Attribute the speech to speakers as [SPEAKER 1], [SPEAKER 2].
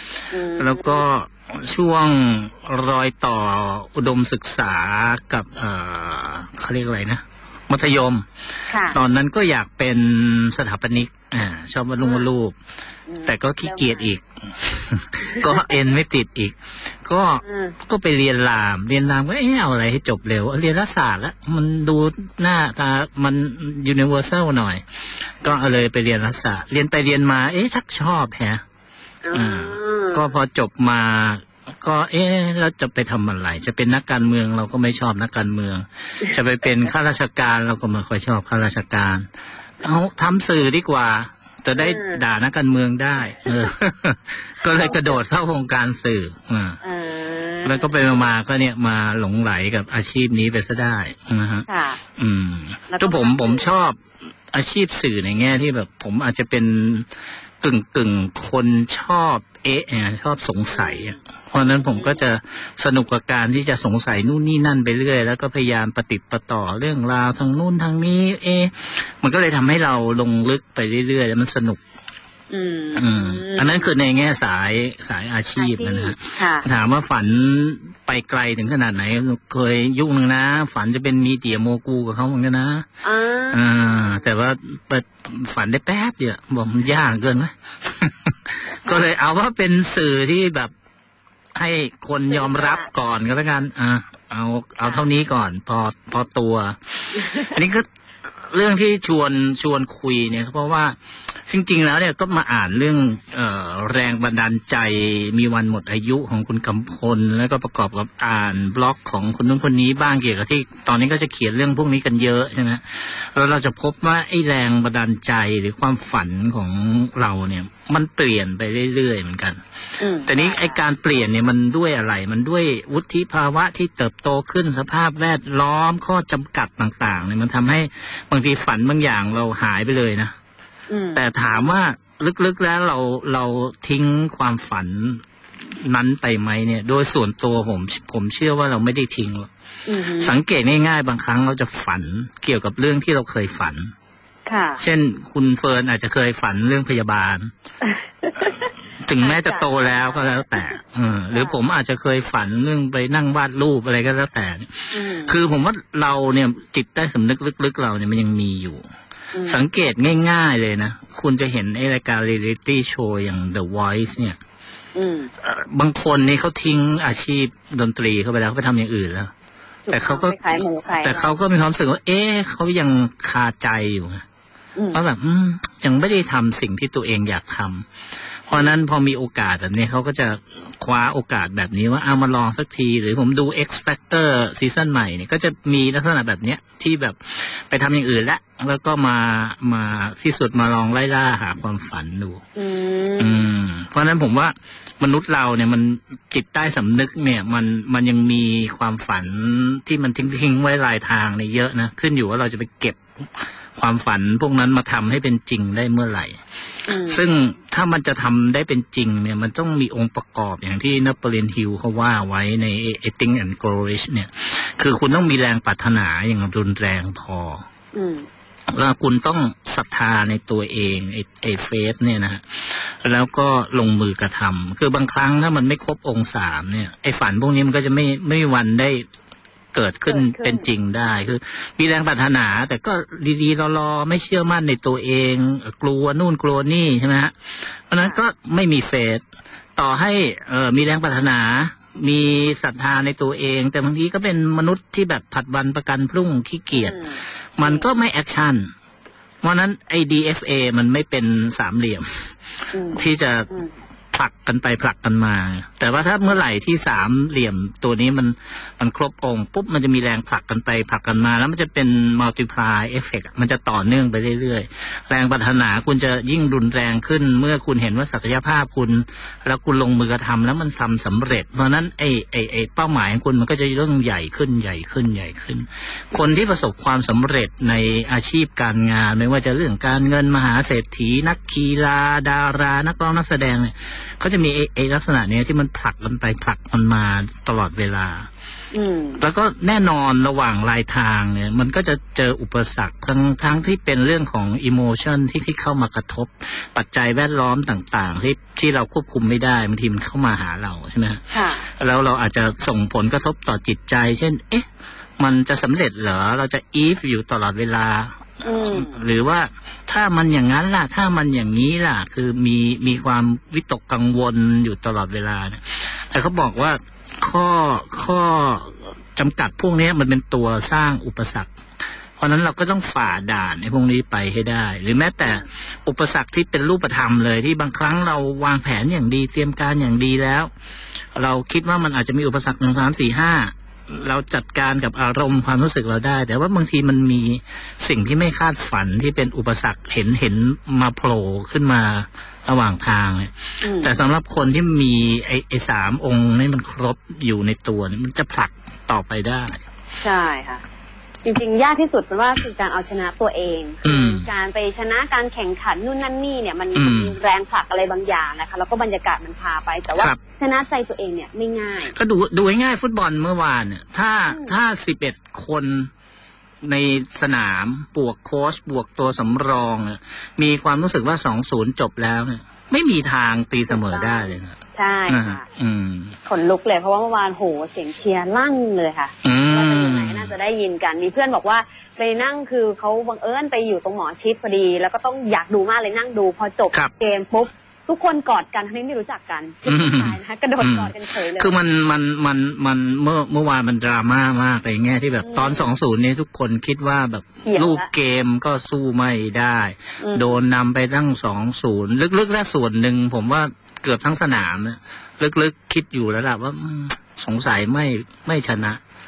[SPEAKER 1] อืม
[SPEAKER 2] แล้วก็ ช่วงรอยต่ออุดมศึกษากับเอ่อเขาเรียกอะไรนะ มัธยม
[SPEAKER 1] ค่ะ
[SPEAKER 2] ตอนนั้นก็อยากเป็นสถาปนิกอ่าชอบวาดรูปวาดรูป แต่ก็ขี้เกียจอีก ก็เอ็นไม่ติดอีก ก็
[SPEAKER 1] อืม
[SPEAKER 2] ก็ไปเรียนราม เรียนรามก็เอ๊ะเอาอะไรให้จบเร็ว เรียนรัฐศาสตร์แล้วมันดูหน้าตามันยูนิเวอร์แซลหน่อย ก็เลยไปเรียนรัฐศาสตร์เรียนไปเรียนมา เอ๊ะชักชอบแฮะ
[SPEAKER 1] อืม
[SPEAKER 2] ก็พอจบมาก็เอ๊ะแล้วจะไปทำอะไร จะเป็นนักการเมืองเราก็ไม่ชอบนักการเมือง จะไปเป็นข้าราชการเราก็ไม่ค่อยชอบข้าราชการ เอาทำสื่อดีกว่า จะได้
[SPEAKER 1] อืม
[SPEAKER 2] ด่านักการเมืองได้ เออ ก็เลยกระโดดเข้าวงการสื่ออ่า
[SPEAKER 1] เออ
[SPEAKER 2] แล้วก็ไปมาๆก็เนี่ยมาหลงไหลกับอาชีพนี้ไปซะได้นะฮะ
[SPEAKER 1] ค่ะ
[SPEAKER 2] อืม
[SPEAKER 1] แล้วก็
[SPEAKER 2] ก็ผม
[SPEAKER 1] มา
[SPEAKER 2] ผมชอบอาชีพสื่อในแง่ที่แบบ ผมอาจจะเป็น กึ่งกึ่งๆคนชอบเอ๊ะชอบสงสัย เพราะนั้นผมก็จะสนุกกับการที่จะสงสัยนู่นนี่นั่นไปเรื่อย แล้วก็พยายามปฏิประต่อเรื่องราวทางนู่นทางนี้ เอ๊ะมันก็เลยทำให้เราลงลึกไปเรื่อยๆ แล้วมันสนุก
[SPEAKER 1] อืม
[SPEAKER 2] อืมอันนั้นคือในแง่สายสายอาชีพนะฮะ
[SPEAKER 1] ค่ะ
[SPEAKER 2] ถามว่าฝันไปไกลถึงขนาดไหน เคยยุ่งหนึ่งนะ ฝันจะเป็นมีเดียโมกูกับเขาเหมือนกันนะ
[SPEAKER 1] อ่า
[SPEAKER 2] อ่าแต่ว่าไปฝันได้แป๊บเดียวบอกมันยากเกินไหมก็เลยเอาว่าเป็นสื่อที่แบบให้คนยอมรับก่อนก็แล้วกัน อ่าเอาเอาเท่านี้ก่อน พอพอตัว อันนี้ก็ เรื่องที่ชวนชวนคุยเนี่ยเพราะว่าจริงๆแล้วเนี่ยก็มาอ่านเรื่องออแรงบันดาลใจมีวันหมดอายุของคุณกำพล แล้วก็ประกอบกับอ่านบล็อกของคนนู้นคนนี้บ้างเกี่ยวกับที่ตอนนี้ก็จะเขียนเรื่องพวกนี้กันเยอะใช่ไหมแล้วเราจะพบว่าไอ้แรงบันดาลใจหรือความฝันของเราเนี่ย มันเปลี่ยนไปเรื่อยๆเหมือนกัน
[SPEAKER 1] อืม
[SPEAKER 2] แต่นี้ไอการเปลี่ยนเนี่ยมันด้วยอะไร มันด้วยวุฒิภาวะที่เติบโตขึ้นสภาพแวดล้อมข้อจำกัดต่างๆเนี่ยมันทำให้บางทีฝันบางอย่างเราหายไปเลยนะ
[SPEAKER 1] อืม
[SPEAKER 2] แต่ถามว่าลึกๆแล้วเราเราทิ้งความฝันนั้นไปไหมเนี่ย โดยส่วนตัวผม ผมเชื่อว่าเราไม่ได้ทิ้งหรอก
[SPEAKER 1] อืม
[SPEAKER 2] สังเกตง่ายๆบางครั้งเราจะฝันเกี่ยวกับเรื่องที่เราเคยฝัน
[SPEAKER 1] ค่ะ
[SPEAKER 2] เช่นคุณเฟิร์นอาจจะเคยฝันเรื่องพยาบาล ถึงแม้จะโตแล้วก็แล้วแต่เออหรือผมอาจจะเคยฝันเรื่องไปนั่งวาดรูปอะไรก็แล้วแต่
[SPEAKER 1] อืม
[SPEAKER 2] คือผมว่าเราเนี่ยจิตใต้สำนึกลึกๆเราเนี่ยมันยังมีอยู่
[SPEAKER 1] อืม
[SPEAKER 2] สังเกตง่ายๆเลยนะ คุณจะเห็นไอ้รายการเรียลิตี้โชว์อย่าง The Voice เนี่ย
[SPEAKER 1] อืม
[SPEAKER 2] เอ่อบางคนนี่เขาทิ้งอาชีพดนตรีเข้าไปแล้วเขาไปทำอย่างอื่นแล้ว แต่เขาก็
[SPEAKER 1] ขายหมูขาย
[SPEAKER 2] แต่เขาก็มีความรู้สึกว่า เอ๊ะเขายังคาใจอยู่ไง
[SPEAKER 1] อืม
[SPEAKER 2] ว่าแบบอืมยังไม่ได้ทำสิ่งที่ตัวเองอยากทำเพราะฉะนั้นพอมีโอกาสแบบนี้เขาก็จะคว้าโอกาสแบบนี้ว่าเอามาลองสักที หรือผมดู X Factor ซีซั่นใหม่เนี่ยก็จะมีลักษณะแบบเนี้ยที่แบบไปทำอย่างอื่นละแล้วก็มามาที่สุดมาลองไล่ล่าหาความฝันดู
[SPEAKER 1] อื
[SPEAKER 2] อื
[SPEAKER 1] ม
[SPEAKER 2] มเพราะฉะนั้นผมว่ามนุษย์เราเนี่ยมันจิตใต้สำนึกเนี่ย มันมันยังมีความฝันที่มันทิ้งทิ้งๆไว้ลายทางเนี่ยเยอะนะขึ้นอยู่ว่าเราจะไปเก็บ ความฝันพวกนั้นมาทำให้เป็นจริงได้เมื่อไหร่
[SPEAKER 1] อืม
[SPEAKER 2] ซึ่งถ้ามันจะทำได้เป็นจริง เนี่ย มันต้องมีองค์ประกอบอย่างที่นปรินฮิลเขาว่าไว้ใน Eating and Grow Rich เนี่ย คือคุณต้องมีแรงปรารถนาอย่างรุนแรงพอ
[SPEAKER 1] อืม
[SPEAKER 2] แล้วคุณต้องศรัทธาในตัวเองไอ้ไอ้เฟสเนี่ยนะฮะแล้วก็ลงมือกระทำคือบางครั้งถ้ามันไม่ครบองค์สามเนี่ยไอ้ฝันพวกนี้มันก็จะไม่ไม่มีวันได้ เกิดขึ้น
[SPEAKER 1] เกิดขึ้น
[SPEAKER 2] เป็นจริงได้คือมีแรงปรารถนา แต่ก็ดีๆรอๆไม่เชื่อมั่นในตัวเอง กลัวนู่นกลัวนี่ใช่ไหมฮะเพราะฉะนั้นก็ไม่มีเฟสต่อให้เออมีแรงปรารถนามีศรัทธาในตัวเอง แต่บางทีก็เป็นมนุษย์ที่แบบผัดวันประกันพรุ่งขี้เกียจ
[SPEAKER 1] อืม
[SPEAKER 2] มันก็ไม่แอคชั่น เพราะฉะนั้นไอ้ DFA มันไม่เป็นสามเหลี่ยม
[SPEAKER 1] อืม
[SPEAKER 2] ที่จะ
[SPEAKER 1] อืม
[SPEAKER 2] ผลักกันไปผลักกันมา แต่ว่าถ้าเมื่อไหร่ที่สามเหลี่ยมตัวนี้มันมันครบองค์ปุ๊บมันจะมีแรงผลักกันไปผลักกันมา แล้วมันจะเป็น multiply effect อะมันจะต่อเนื่องไปเรื่อยๆ แรงปรารถนาคุณจะยิ่งรุนแรงขึ้น เมื่อคุณเห็นว่าศักยภาพคุณ แล้วคุณลงมือกระทำแล้วมันทำสำเร็จ เพราะนั้นไอ้ไอ้ไอ้เป้าหมายของคุณมันก็จะเริ่มใหญ่ขึ้นใหญ่ขึ้นใหญ่ขึ้น คนที่ประสบความสำเร็จในอาชีพการงาน ไม่ว่าจะเรื่องการเงินมหาเศรษฐีนักกีฬาดารา นักร้องนักแสดงเนี่ยเขาจะมีไอ้ไอ้ลักษณะเนี้ยที่มันผลักกันไปผลักมันมาตลอดเวลา
[SPEAKER 1] อืม
[SPEAKER 2] แล้วก็แน่นอนระหว่างลายทางเนี่ย มันก็จะเจออุปสรรคทั้งทั้งที่เป็นเรื่องของอิโมชันที่ที่เข้ามากระทบ ปัจจัยแวดล้อมต่างๆ ที่ที่เราควบคุมไม่ได้บางทีมันเข้ามาหาเราใช่ไหมฮะ
[SPEAKER 1] ค่ะ
[SPEAKER 2] แล้วเราอาจจะส่งผลกระทบต่อจิตใจ เช่น เอ๊ะ มันจะสำเร็จเหรอเราจะอีฟอยู่ตลอดเวลา
[SPEAKER 1] อืม
[SPEAKER 2] หรือว่าถ้ามันอย่างนั้นล่ะ ถ้ามันอย่างนี้ล่ะ คือมีมีความวิตกกังวลอยู่ตลอดเวลาเนี่ยแต่เขาบอกว่าข้อข้อจำกัดพวกนี้มันเป็นตัวสร้างอุปสรรค เพราะนั้นเราก็ต้องฝ่าด่านในพวกนี้ไปให้ได้ หรือแม้แต่อุปสรรคที่เป็นรูปธรรมเลยที่บางครั้งเราวางแผนอย่างดีเตรียมการอย่างดีแล้ว เราคิดว่ามันอาจจะมีอุปสรรคหนึ่งสามสี่ห้า เราจัดการกับอารมณ์ความรู้สึกเราได้ แต่ว่าบางทีมันมีสิ่งที่ไม่คาดฝันที่เป็นอุปสรรคเห็นเห็นมาโผล่ขึ้นมาระหว่างทางเนี่ย
[SPEAKER 1] อืม
[SPEAKER 2] แต่สำหรับคนที่มีไอ้ไอ้สามองค์นี่มันครบอยู่ในตัวเนี่ยมันจะผลักต่อไปได้
[SPEAKER 1] ใช่ค่ะ จริงๆ ยากที่สุดเป็นว่าคือการเอาชนะตัวเอง
[SPEAKER 2] อืม
[SPEAKER 1] การไปชนะการแข่งขันนู่นนั่นนี่เนี่ยมัน
[SPEAKER 2] อืม
[SPEAKER 1] มีแรงผลักอะไรบางอย่างนะคะ แล้วก็บรรยากาศมันพาไป แต่ว่า
[SPEAKER 2] ครับ
[SPEAKER 1] ชนะใจตัวเองเนี่ยไม่ง่าย
[SPEAKER 2] ก็ดูดูง่ายๆฟุตบอลเมื่อวานเนี่ยถ้า
[SPEAKER 1] อืม
[SPEAKER 2] ถ้าสิบเอ็ดคนในสนามบวกโค้ชบวกตัวสำรองเนี่ยมีความรู้สึกว่าสองศูนย์จบแล้วเนี่ยไม่มีทางตีเสมอได้เลยนะ
[SPEAKER 1] ใช่
[SPEAKER 2] นะฮะ
[SPEAKER 1] ค่ะ
[SPEAKER 2] อืม
[SPEAKER 1] ขนลุกเลยเพราะว่าเมื่อวานโหเสียงเชียร์ลั่นเลยค่ะ
[SPEAKER 2] อื
[SPEAKER 1] ว่าเป็นยัง
[SPEAKER 2] ม
[SPEAKER 1] ไง น่าจะได้ยินกัน มีเพื่อนบอกว่าไปนั่งคือเขาบังเอิญไปอยู่ตรงหมอชิดพอดี แล้วก็ต้องอยากดูมากเลยนั่งดูพอจบ
[SPEAKER 2] ครับ
[SPEAKER 1] เกมปุ๊บทุกคนกอดกันทั้งที่ไม่รู้จักกันผู้
[SPEAKER 2] อืม
[SPEAKER 1] ชายนะคะกระโดดกอดกันเฉยเลย
[SPEAKER 2] คือมันมันมันมันเมื่อเมื่อวานมันดราม่ามากในแง่ที่แบบ
[SPEAKER 1] อืม
[SPEAKER 2] ตอนสองศูนย์นี้ทุกคนคิดว่าแบบ
[SPEAKER 1] เหี่ยวละ
[SPEAKER 2] ลูกเกมก็สู้ไม่ได้
[SPEAKER 1] อืม
[SPEAKER 2] โดนนำไปตั้งสองศูนย์ลึกๆแล้วส่วนหนึ่งผมว่าเกือบทั้งสนามเนี่ยลึกๆคิดอยู่แล้วล่ะว่าอืมสงสัยไม่ไม่ชนะ